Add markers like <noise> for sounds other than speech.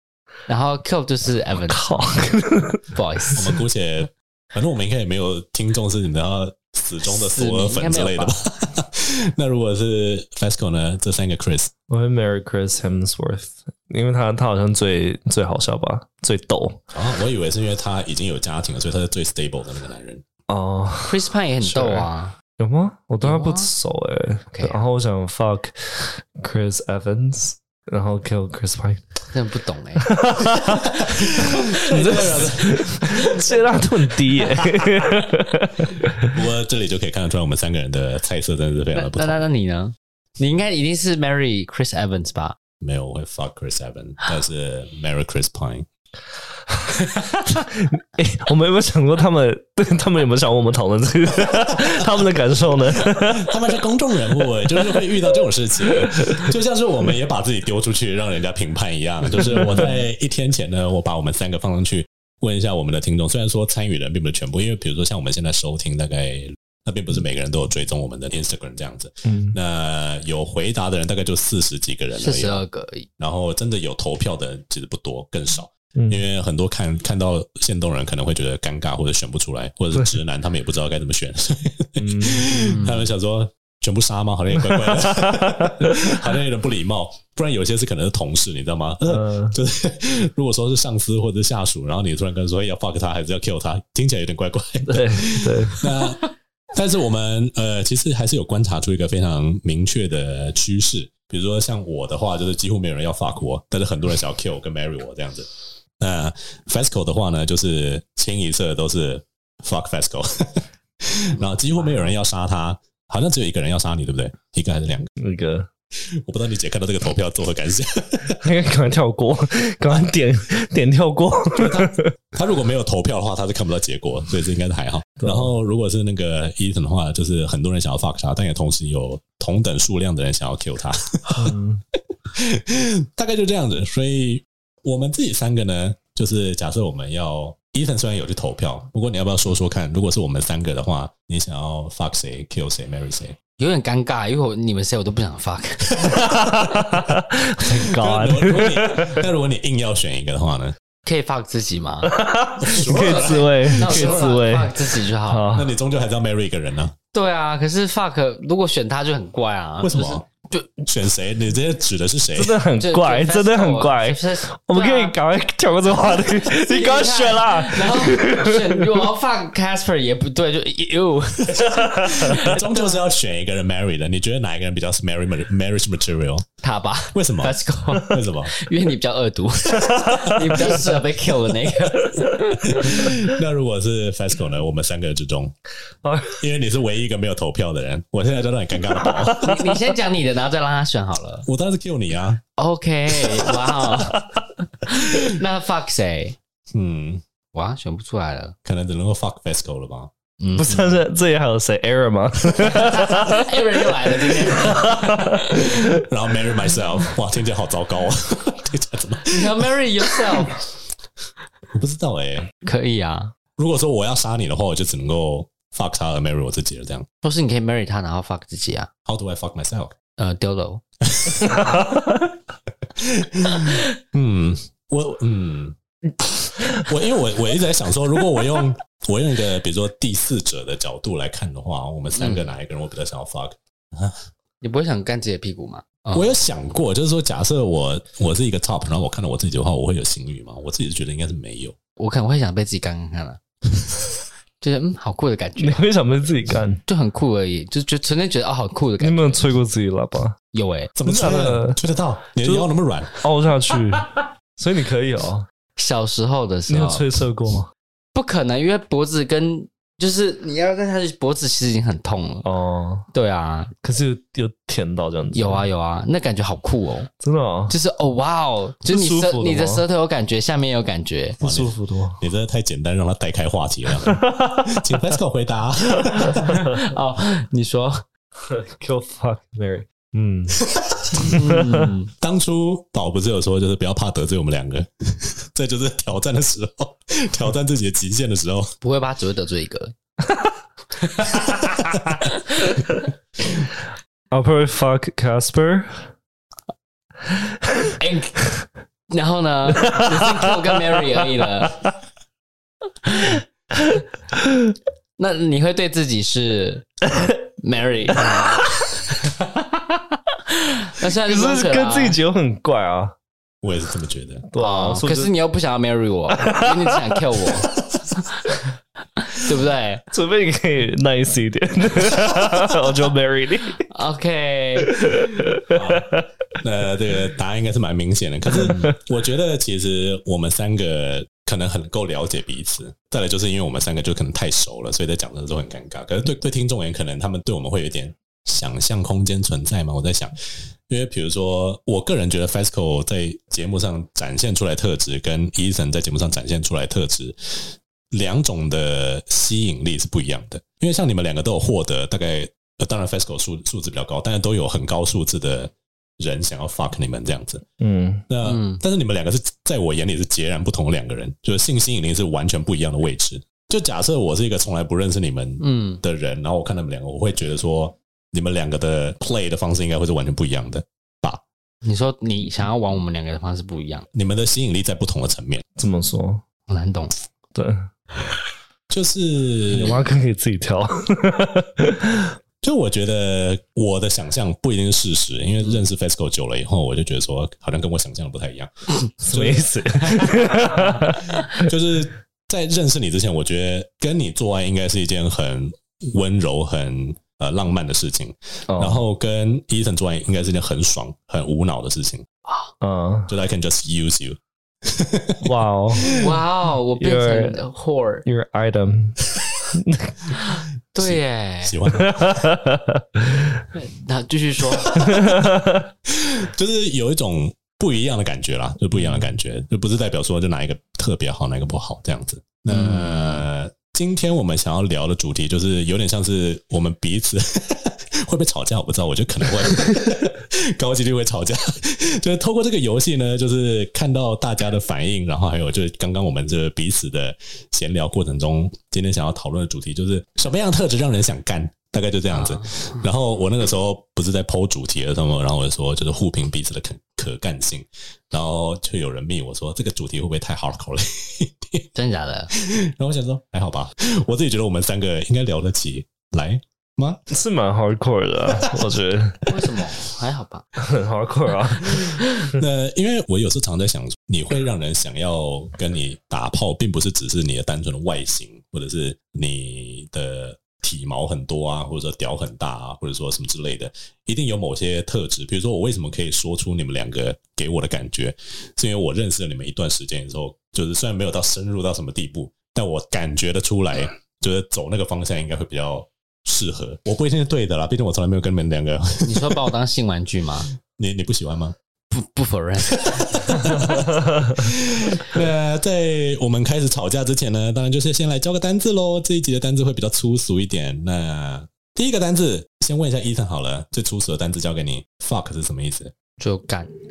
然后 Q 就是 <laughs> Evan，靠！不好意我思，们姑且，反正我们应该也没有听众是你知道死忠的索尔粉之类的吧？ <laughs> 那如果是 FESCO 呢？这三个 Chris 我会 marry Chris Hemsworth，因为他他好像最最好笑吧，最逗啊，我以为是因为他已经有家庭了，所以他是最 stable 的那个男人。哦。 Chris Pine 也很逗啊。有吗？我对他有啊不熟哎、 OK 啊然后我想 fuck Chris Evans，然后 kill Chris Pine。真的不懂 <laughs> 哎、你这个接纳度很低 <laughs> 耶、不过这里就可以看得出来，我们三个人的菜色真的是非常的不那那同。那你呢？你应该一定是 marry Chris Evans 吧？没有，我会 fuck Chris Evan，但是 marry Chris Pine。欸我们有没有想过他们？ <laughs> 对他们有没有想过我们讨论这个？ <laughs> 他们的感受呢？他们是公众人物，就是会遇到这种事情，就像是我们也把自己丢出去让人家评判一样。就是我在一天前呢，我把我们三个放上去，问一下我们的听众。虽然说参与的人并不是全部，因为比如说像我们现在收听，大概那并不是每个人都有追踪我们的 Instagram 这样子。嗯，那有回答的人大概就四十几个人四而已十，二个而已。然后真的有投票的人其实不多，更少。嗯因为很多看看到现动人可能会觉得尴尬，或者选不出来，或者是直男，他们也不知道该怎么选。嗯他们想说全部杀吗？好像也怪怪的，好像有点不礼貌。不然有些是可能是同事，你知道吗？呃就是 <laughs> 如果说是上司或者是下属，然后你突然跟他说哎要 fuck 他还是要 kill 他，听起来有点怪怪的。对对，那但是我们呃，其实还是有观察出一个非常明确的趋势。比如说像我的话，就是几乎没有人要 fuck 我，但是很多人想要 kill 我跟 marry 我这样子。那 FESCO 的话呢，就是清一色都是 fuck FESCO， <laughs> 然后几乎没有人要杀他，好像只有一个人要杀你，对不对？一个还是两个？那个我不知道你姐看到这个投票作何感 <laughs> 想。应该赶快跳过， <laughs> 赶快点点跳过。他如果没有投票的话，他是看不到结果，所以这应该是还好。对啊然后如果是那个 Ethan 的话，就是很多人想要 fuck 他，但也同时有同等数量的人想要 kill 他， <laughs> 嗯 <laughs> 大概就这样子。所以我们自己三个呢，就是假设我们要 Ethan 虽然有去投票，不过你要不要说说看，如果是我们三个的话，你想要 fuck 谁、kill 谁、marry 谁？有点尴尬，因为我你们谁我都不想 fuck。但，Thank God，如果你 <laughs> 但如果你硬要选一个的话呢？可以 fuck 自己 <laughs> 吗？你 <laughs> 可以自啊慰，那可我以就自慰 fuck 自己就好。 <laughs> 那好，你终究还是要 marry 一个人呢、对啊，可是 fuck 如果选他就很怪啊。为什么？就选谁？你这些指的是谁？真的很就？就怪，就真的很怪。就是我们可对以啊赶快跳过这个话 <laughs> 题，你赶快选啦！然后选我要 fuck Casper 也不对，就 you 你终究是要选一个人 marry 的。你觉得哪一个人比较是 marry marriage material？他吧。为什么？ Let's go，为什么？ <laughs> 因为你比较恶毒，你比较适合被 kill 的那个。那如果是 Fasco 呢？我们三个之中，啊因为你是唯一一个没有投票的人，我现在就让你尴尬的爆。你你先讲你的，然后再让他选好了。我当然是 kill 你啊。 OK，哇哦，那 fuck 谁？嗯，哇，选不出来了。可能只能够 fuck Fasco 了吧？嗯不是，但是这里还有谁？Aaron <laughs> 吗？ <laughs> ，Aaron 又来了今天。然后 marry myself，哇，听起来好糟糕 <laughs> 啊！听起来怎么？你要 marry yourself 我不知道哎、可以啊，如果说我要杀你的话，我就只能够 fuck 他而 marry 我自己了。这样或是你可以 marry 他，然后 fuck 自己啊。 ，How do I fuck myself？呃，丢楼，嗯，我嗯， <laughs> 我因为我我一直在想说，如果我用我用一个比如说第四者的角度来看的话，我们三个哪一个人我比较想要 fuck？、你不会想干自己的屁股吗？哦我有想过，就是说，假设我我是一个 top，然后我看到我自己的话，我会有性欲吗？我自己是觉得应该是没有。我可能会想被自己干干看啊， <laughs> 就是嗯，好酷的感你觉，为什么自己干？就很酷而已，就就纯粹觉得哦，好你酷的有感觉。没有吹过自己喇叭？有欸诶、怎么吹真的的？吹得到？你的腰那么软？凹下 <laughs> 去，所以你可以哦。小时候的你时有候吹射过吗？不可能，因为脖子跟就是你要跟下去，脖子其实已经很痛了。哦，对啊，可是有有舔到这样子，有啊，有啊，那感觉好酷哦，真的哦，就是哦哇哦，就是你是舒舌服的你的吗舌头有感觉，下面有感觉，不舒服的哦。 <laughs> 你真的太简单，让他带开话题了。 <laughs> 请 Pascal 回答。哦，你说， Kill fuck Mary。嗯，嗯，当初宝不是有说，就是不要怕得罪我们两个， <laughs> 这就是挑战的时候，挑战自己的极限的时候。不会吧？只会得罪一个。 I'll probably fuck Casper。哎，然后呢，只是 Q 跟 Mary 而已了。 <laughs> 那你会对自己是 Mary？那现在可就不是可能跟啊自己结婚很怪啊，我也是这么觉得。对啊，哦，所以可就是你又不想要 marry 我，因为你只想 kill <laughs> 我，对不对准备你可以 nice 一点， <laughs> 我就 marry 你。 ？OK，那这个答案应该是蛮明显的。可是我觉得，其实我们三个可能很够了解彼此。再来就是因为我们三个就可能太熟了，所以在讲的时候很尴尬。可是对对听众也可能他们对我们会有一点想象空间存在嘛？我在想，因为比如说，我个人觉得 E FESCO 在节目上展现出来特质，跟 Eason 在节目上展现出来特质，两种的吸引力是不一样的。因为像你们两个都有获得大概，呃、当然 FESCO 数数字比较高，但是都有很高数字的人想要 fuck 你们这样子。嗯，那、嗯但是你们两个是在我眼里是截然不同的两个人，就是性吸引力是完全不一样的位置。就假设我是一个从来不认识你们嗯，的人，然后我看他们两个，我会觉得说你们两个的 play 的方式应该会是完全不一样的。你说你想要玩我们两个的方式不一样，你们的吸引力在不同的层面，怎么说？我难 <laughs> 懂。对，就是你挖坑可以自己挑。 <laughs> 就我觉得我的想象不一定是事实，因为认识 E FESCO 久了以后，我就觉得说好像跟我想象的不太一样。 <laughs> 什么意思？就是在认识你之前，我觉得跟你做爱应该是一件很温柔、很呃浪漫的事情，然然后跟 Ethan 做爱应该是一件很爽、很无脑的事情，嗯，就是 I can just use you。哇哦哇哦，我变成 You're- whore， ，your item，对耶，喜欢吗那继续说，就是有一种不一样的感觉啦，就不一样的感觉，就不是代表说就哪一个特别好，哪一个不好这样子。那今天我们想要聊的主题，就是有点像是我们彼此 <laughs> 会不会吵架，我不知道，我觉得可能会 <laughs> 高几率会吵架。就是透过这个游戏呢，就是看到大家的反应，然后还有就是刚刚我们这彼此的闲聊过程中，今天想要讨论的主题就是什么样的特质让人想干。大概就这样子，然后我那个时候不是在剖主题的时候，然后我就说就是互评彼此的可可干性，然后就有人密我说这个主题会不会太 hardcore 了？ <laughs> 真的假的？然后我想说还好吧，我自己觉得我们三个应该聊得起来吗？是蛮 hardcore 的啊、我觉得 <laughs> 为什么？还好吧。很 hardcore 啊。 <laughs> 那因为我有时常在想，你会让人想要跟你打炮，并不是只是你的单纯的外形，或者是你的体毛很多啊，或者说屌很大啊，或者说什么之类的，一定有某些特质。比如说，我为什么可以说出你们两个给我的感觉，是因为我认识了你们一段时间之后，就是虽然没有到深入到什么地步，但我感觉得出来，就是走那个方向应该会比较。适合我不一定是对的啦，毕竟我从来没有跟你们两个， <laughs> 你说把我当性玩具吗？你你不喜欢吗？不 <laughs> 不否认， <laughs> 那啊在我们开始吵架之前呢，当然就是先来教个单字喽。这一集的单字会比较粗俗一点。那第一个单字，先问一下伊森好了，最粗俗的单字交给你，fuck 是什么意思？就干